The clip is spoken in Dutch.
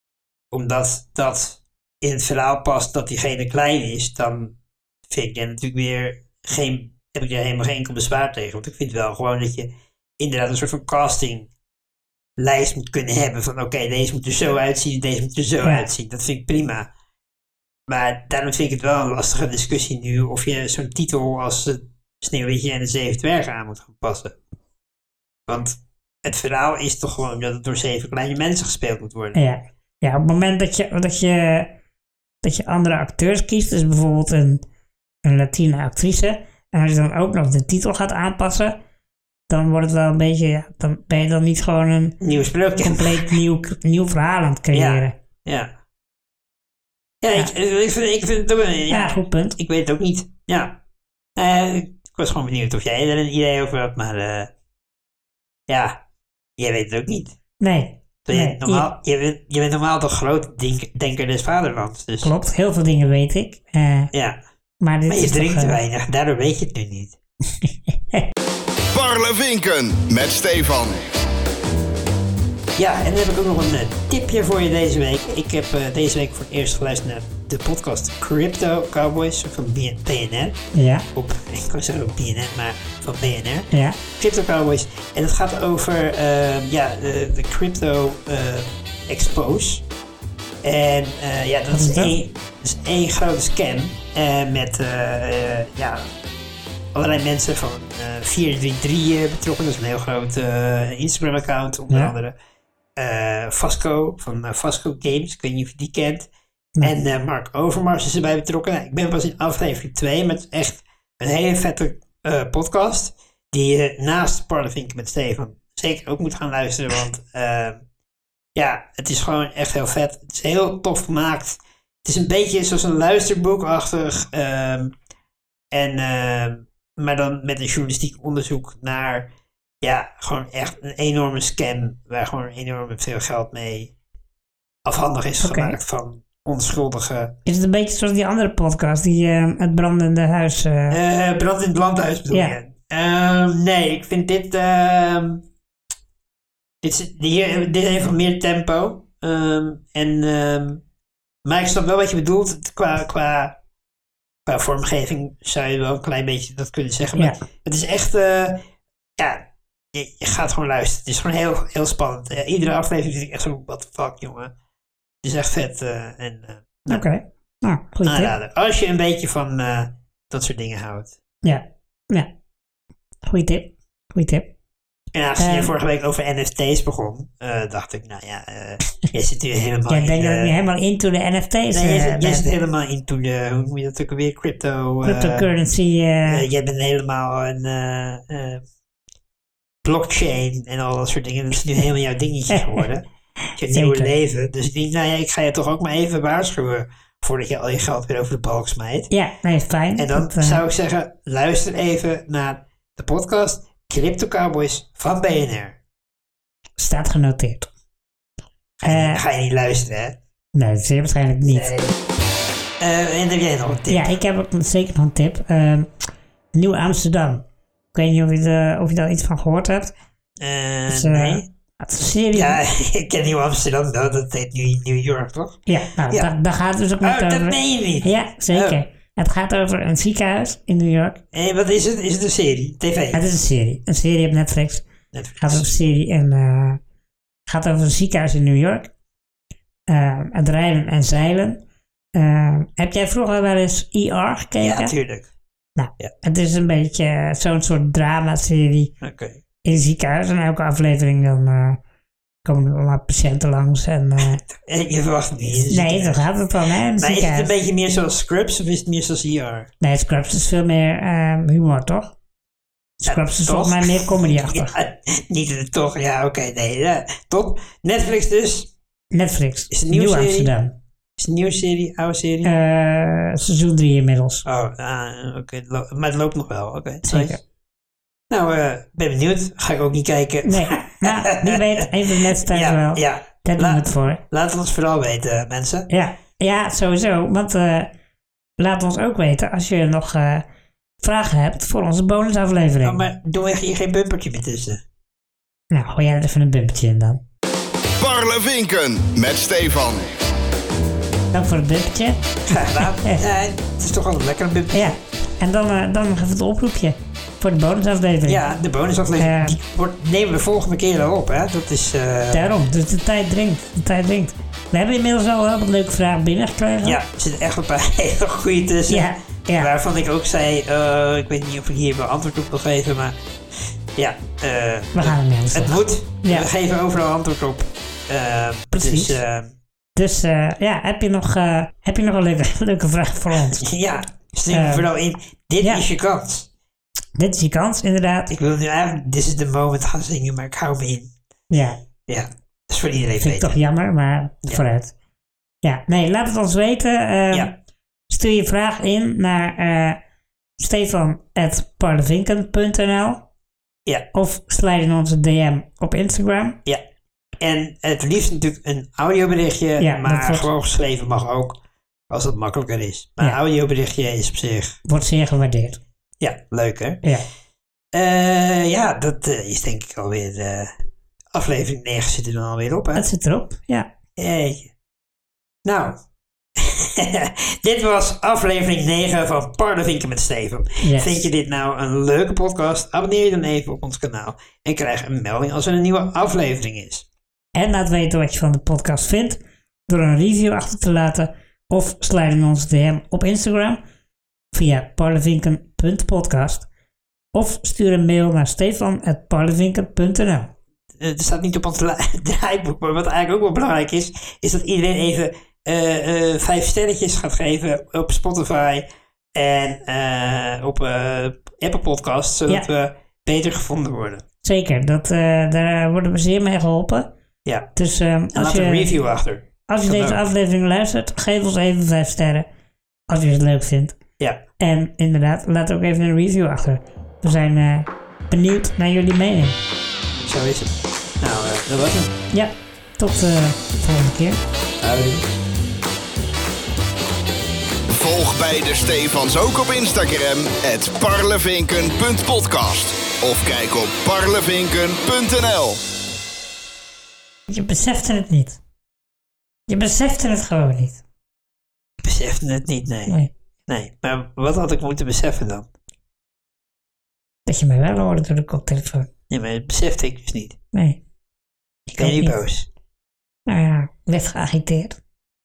Omdat dat in het verhaal past dat diegene klein is, dan vind ik er natuurlijk weer geen, heb ik er helemaal geen enkel bezwaar tegen. Want ik vind wel gewoon dat je inderdaad een soort van castinglijst moet kunnen hebben van oké, deze moet er zo uitzien, deze moet er zo Ja. uitzien. Dat vind ik prima. Maar daarom vind ik het wel een lastige discussie nu of je zo'n titel als eh, Sneeuwwitje en de Zeven Dwergen aan moet gaan passen. Want het verhaal is toch gewoon dat het door zeven kleine mensen gespeeld moet worden. Ja. ja, op het moment dat je, dat, je, dat je andere acteurs kiest, dus bijvoorbeeld een, een Latina actrice, en als je dan ook nog de titel gaat aanpassen, dan wordt het wel een beetje, ja, dan ben je dan niet gewoon een Nieuw sprookje. compleet nieuw, nieuw verhaal aan het creëren. Ja. Ja, Ik, ik, vind, ik vind het ook... een- Ja, Ja, goed punt. ik weet het ook niet. Ja. Eh, ik was gewoon benieuwd of jij er een idee over had, maar... eh, ja, jij weet het ook niet. Nee, Want Nee, je, normaal, je, bent, je bent normaal de groot denk- denker des vaderlands. Dus klopt. Heel veel dingen weet ik. eh, ja, maar dit maar je is toch, drinkt te eh, weinig, daardoor weet je het nu niet. Parlevinken met Stefan. Ja, en dan heb ik ook nog een eh, tipje voor je deze week. Ik heb eh, deze week voor het eerst geluisterd naar de podcast Crypto Cowboys van B- BNR. Ja, Op, ik kan zeggen op BNR, maar van BNR. ja, Crypto Cowboys. En het gaat over eh, ja, de, de Crypto eh, Expose. En eh, ja, dat is is, dat? één, dat is één grote scam. eh, met eh, eh, ja, allerlei mensen van eh 433 eh, betrokken. Dat is een heel groot eh, Instagram-account, onder Ja. andere. Eh, Vasco van eh, Vasco Games, ik weet niet of je die kent. En eh, Mark Overmars is erbij betrokken. Nou, ik ben pas in aflevering 2 met echt een hele vette eh, podcast. Die je naast Parlevink met Stefan zeker ook moet gaan luisteren. Want eh, ja, het is gewoon echt heel vet. Het is heel tof gemaakt. Het is een beetje zoals een luisterboekachtig. ehm en, ehm, maar dan met een journalistiek onderzoek naar ja, gewoon echt een enorme scam. Waar gewoon enorm veel geld mee afhandig is Oké. gemaakt van onschuldige. Is het een beetje zoals die andere podcast, die eh, het brandende huis... eh, Eh, brand in het landhuis bedoel Ja. je? Ehm, nee, ik vind dit. ehm, dit, is, hier, dit heeft wat meer tempo. Ehm, en, ehm, maar ik snap wel wat je bedoelt. Het- Qua, qua, qua vormgeving zou je wel een klein beetje dat kunnen zeggen. Maar Ja. het is echt. eh, ja, je, je gaat gewoon luisteren. Het is gewoon heel, heel spannend. Eh, iedere aflevering vind ik echt zo: what the fuck, jongen. Het is echt vet. eh, en, eh, Oké, nou, goed tip. aanrader. Als je een beetje van eh, dat soort dingen houdt. Ja, ja. Goeie tip. Goeie tip. En aangezien jij Ehm. vorige week over NFT's begon, eh, dacht ik, nou ja, eh jij zit hier helemaal Jij in denkt de- dat ik nu helemaal into de NFT's eh, Nee, jij eh, zit, jij ben. zit helemaal into de, hoe moet je dat ook weer, crypto. eh, Cryptocurrency. eh, eh, jij bent helemaal een eh, eh, blockchain en al dat soort dingen. Dat is nu helemaal jouw dingetje geworden. Je nieuwe Zeker. leven. Dus ik denk, nou ja, ik ga je toch ook maar even waarschuwen voordat je al je geld weer over de balk smijt. ja, nee, fijn. En dan Dat, eh, zou ik zeggen, luister even naar de podcast Crypto Cowboys van BNR. staat genoteerd. Ga je, Eh. ga je niet luisteren, hè? Nee, zeer waarschijnlijk niet. Nee. Eh, en heb jij nog een tip? Ja, ik heb ook zeker nog een tip. Ehm, Nieuw Amsterdam. Ik weet niet of je, de- of je daar iets van gehoord hebt. Eh, Dus, eh, nee. Het is een serie. Ja, ik ken Nieuw-Amsterdam wel, dat heet nu New York, toch? Ja, nou, Ja. Daar, daar gaat het dus ook Oh, net dat over. meen je niet. Ja, zeker. Oh. Het gaat over een ziekenhuis in New York. Hé, Eh, wat is het? Is het een serie? TV? Het is een serie. Een serie op Netflix. Netflix. gaat over een serie en eh, gaat over een ziekenhuis in New York. Eh, het rijden en zeilen. Eh, heb jij vroeger wel eens ER Ja, gekeken? natuurlijk. het is een beetje eh, zo'n soort drama-serie Oké. in ziekenhuis. En elke aflevering dan eh, komen er allemaal patiënten langs. En, eh, Eh, Je verwacht het niet. Dus nee, ik- daar gaat het dan, hè? Een Maar is het ziekenhuis. een beetje meer zoals Scrubs of is het meer zoals E ER? Nee, Scrubs is veel meer eh, humor, toch? Scrubs is toch? volgens mij meer comedy-achtig. Ja, niet eh, toch? Ja, oké, nee. ja, top. Netflix dus. Netflix, Is het een Nieuw nieuwe serie? Amsterdam. Is het een nieuwe serie, oude serie? Eh, seizoen 3 inmiddels. Oh, ah, oké. het lo- Maar het loopt nog wel. Oké, nice. Zeker. Nou, eh, ben benieuwd. Ga ik ook niet kijken. Nee, nou, wie weet, even net staan ja, wel. ja. Daar doen La- we het voor. Laat het ons vooral weten, mensen. Ja, ja sowieso. Want eh, laat ons ook weten als je nog eh, vragen hebt voor onze bonusaflevering. Oh, maar doen we hier geen bumpertje meer tussen? Nou, gooi jij er even een bumpertje in dan. Parlevinken met Stefan. Dank voor het bumpertje. Graag gedaan. ja, het is toch wel een lekker bumpertje. Ja, en dan, eh, dan nog even het oproepje voor de bonusaflevering. Ja, de bonusaflevering Ja. die wordt, nemen we de volgende keer al op, hè? Dat is... eh, Daarom, dus de tijd dringt. De tijd dringt. We hebben inmiddels al heel wat leuke vragen binnengekregen. ja, er zitten echt een paar hele goede tussen. Ja, ja. Waarvan ik ook zei, eh, ik weet niet of ik hier wel antwoord op wil geven, maar... Ja, eh, We gaan ermee aan het de slag. moet. Ja. We geven Eh, overal antwoord op. Eh, Precies. Dus, eh, Dus eh, ja, heb je nog, eh, heb je nog een leuke, leuke vraag voor ons? ja, steek er Eh, vooral in. Dit ja. is je kans. Dit is je kans, inderdaad. Ik wil nu eigenlijk This is the moment gaan zingen, maar ik hou me in. Ja, Ja, dat is voor iedereen vind ik beter. toch jammer, maar Ja. vooruit. Ja, nee, laat het ons weten. eh, Ja. Stuur je vraag in naar eh stefan.parlevinken.nl Ja. of slijt in onze DM op Instagram. Ja. En het liefst natuurlijk een audioberichtje, Ja, dat maar wordt- gewoon geschreven mag ook, als dat makkelijker is. Maar Ja. een audioberichtje is op zich, Wordt zeer gewaardeerd. ja, leuk hè? Ja, Eh, ja, dat eh, is denk ik alweer, eh aflevering 9 zit er dan alweer op hè? dat zit erop. Ja, Jeetje. Nou, dit was aflevering 9 van Parlevinken met Steven. Yes. Vind je dit nou een leuke podcast? Abonneer je dan even op ons kanaal en krijg een melding als er een nieuwe aflevering is. en laat weten wat je van de podcast vindt door een review achter te laten of slijt in onze DM op Instagram via parlevinken.podcast of stuur een mail naar stefan.parlevinken.nl Eh, Het staat niet op ons la- draaiboek, maar wat eigenlijk ook wel belangrijk is, is dat iedereen even eh, eh, vijf sterretjes gaat geven op Spotify en eh, op eh, Apple Podcasts, zodat Ja. we beter gevonden worden. Zeker, dat, eh, daar worden we zeer mee geholpen. Ja, Dus ehm, en als, laat een je, review achter. als je Kan deze ook. aflevering luistert, geef ons even 5 sterren. Als je het leuk vindt. Ja. En inderdaad, laat ook even een review achter. We zijn eh, benieuwd naar jullie mening. Zo is het. Nou, eh, dat was hem. Ja, tot eh, de volgende keer. Volg beide Stefans ook op Instagram. Het parlevinken.podcast. Of kijk op parlevinken.nl. Je besefte het niet. Je besefte het gewoon niet. Ik besefte het niet, nee. Nee, Nee, maar wat had ik moeten beseffen dan? dat je mij wel hoorde door de koptelefoon. Nee, maar dat besefte ik dus niet. Nee. Ik ben ook nu niet. boos. Nou ja, werd geagiteerd.